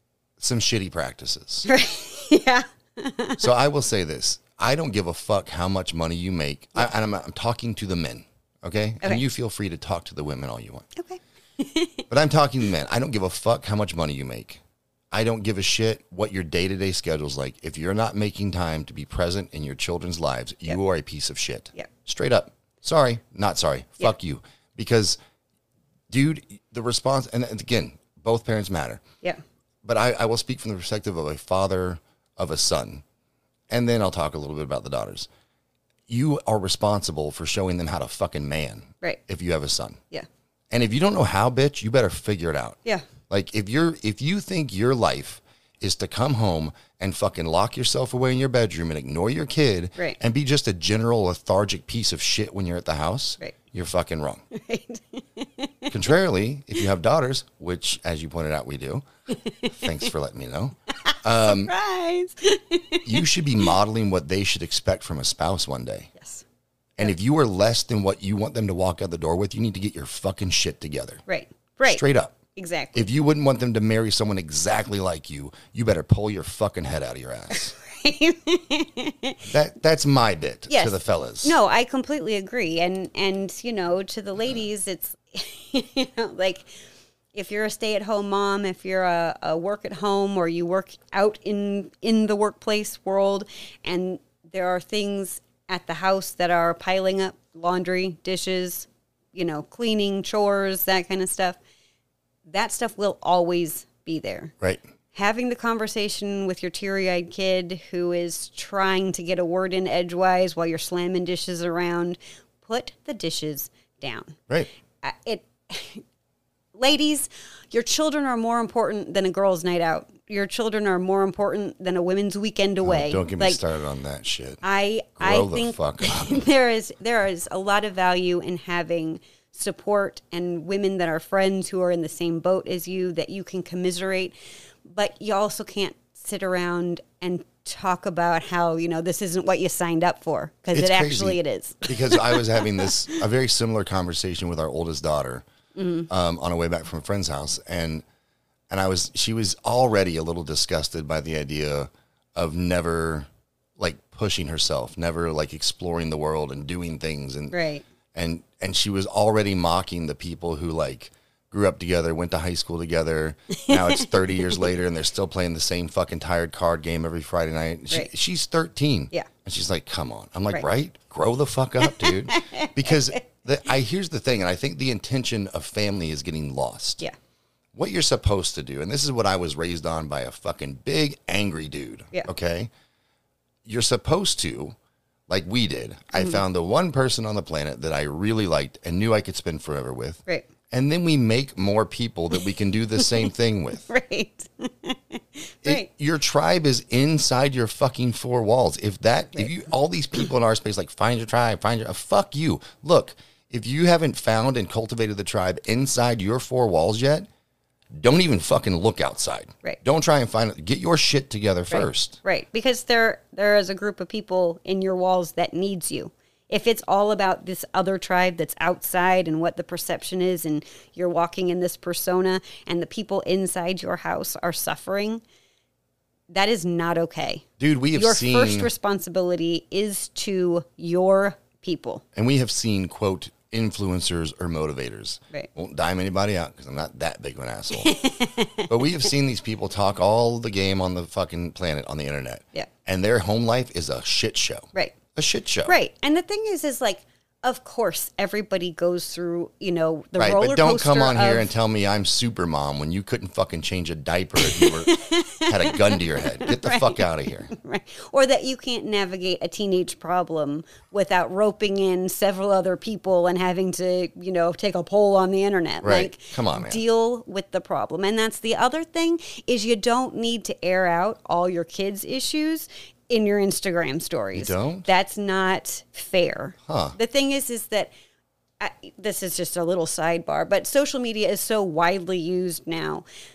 some shitty practices. yeah. so I will say this: I don't give a fuck how much money you make, I, and I'm, I'm talking to the men. Okay? Okay. and you feel free to talk to the women all you want, Okay. but I'm talking to men. I don't give a fuck how much money you make. I don't give a shit what your day to day schedule's like. If you're not making time to be present in your children's lives, you are a piece of shit. Yep. Straight up. Sorry, not sorry. Fuck you. Because, dude, the response, and again, both parents matter Yeah. but I, I will speak from the perspective of a father of a son. And then I'll talk a little bit about the daughters. You are responsible for showing them how to fucking man. Right. If you have a son. Yeah. And if you don't know how, bitch, you better figure it out. Yeah. Like if you're if you think your life is to come home and fucking lock yourself away in your bedroom and ignore your kid Right. and be just a general lethargic piece of shit when you're at the house, Right. you're fucking wrong. Right. Contrarily, if you have daughters, which as you pointed out we do, thanks for letting me know. Um, Surprise. You should be modeling what they should expect from a spouse one day. yes. And if you are less than what you want them to walk out the door with, you need to get your fucking shit together. Right. Right. Straight up. Exactly. If you wouldn't want them to marry someone exactly like you, you better pull your fucking head out of your ass. that that's my bit Yes. to the fellas. No, I completely agree. And and you know, to the ladies, it's you know, like if you're a stay-at-home mom, if you're a, a work at home or you work out in in the workplace world, and there are things at the house that are piling up, laundry, dishes, you know, cleaning, chores, that kind of stuff. That stuff will always be there Right. having the conversation with your teary-eyed kid who is trying to get a word in edgewise while you're slamming dishes around put the dishes down Right. I- it ladies your children are more important than a girl's night out your children are more important than a women's weekend away Oh, Don't get me Like, started on that shit. i Grow i the think fuck up. there is there is a lot of value in having support and women that are friends who are in the same boat as you that you can commiserate but you also can't sit around and talk about how you know this isn't what you signed up for because it It's crazy actually it is because I was having this a very similar conversation with our oldest daughter Mm-hmm. um, on our way back from a friend's house, and and I was she was already a little disgusted by the idea of never like pushing herself, never like exploring the world and doing things, and Right. and and she was already mocking the people who like grew up together, went to high school together. Now it's 30 years later and they're still playing the same fucking tired card game every Friday night. She, Right. She's 13. Yeah. And she's like, "Come on." I'm like, Right. "Right, grow the fuck up, dude." because the, I here's the thing, and I think the intention of family is getting lost. yeah What you're supposed to do, and this is what I was raised on by a fucking big angry dude. Yeah. Okay. You're supposed to, like we did. Mm-hmm. I found the one person on the planet that I really liked and knew I could spend forever with. right And then we make more people that we can do the same thing with. right It- Right. your tribe is inside your fucking four walls. If that, if you, all these people in our space, like find your tribe, find your, uh, fuck you. Look, if you haven't found and cultivated the tribe inside your four walls yet, don't even fucking look outside. Right. Don't try and find it. Get your shit together first. Right, because there there is a group of people in your walls that needs you. If it's all about this other tribe that's outside and what the perception is and you're walking in this persona and the people inside your house are suffering, that is not okay. Dude, we have Your seen. first responsibility is to your people. and we have seen quote influencers or motivators Right. won't dime anybody out because i'm not that big of an asshole but we have seen these people talk all the game on the fucking planet on the internet Yeah. and their home life is a shit show Right. a shit show Right. And the thing is is like of course everybody goes through, you know, the Right, roller but don't come coaster on here of- and tell me I'm super mom when you couldn't fucking change a diaper if you were, had a gun to your head. Get the fuck out of here. right? Or that you can't navigate a teenage problem without roping in several other people and having to, you know, take a poll on the internet. Right. Like, Come on, man. deal with the problem. And that's the other thing is you don't need to air out all your kids' issues in your Instagram stories. You don't? That's not fair. The thing is, is that. I, this is just a little sidebar, but social media is so widely used now.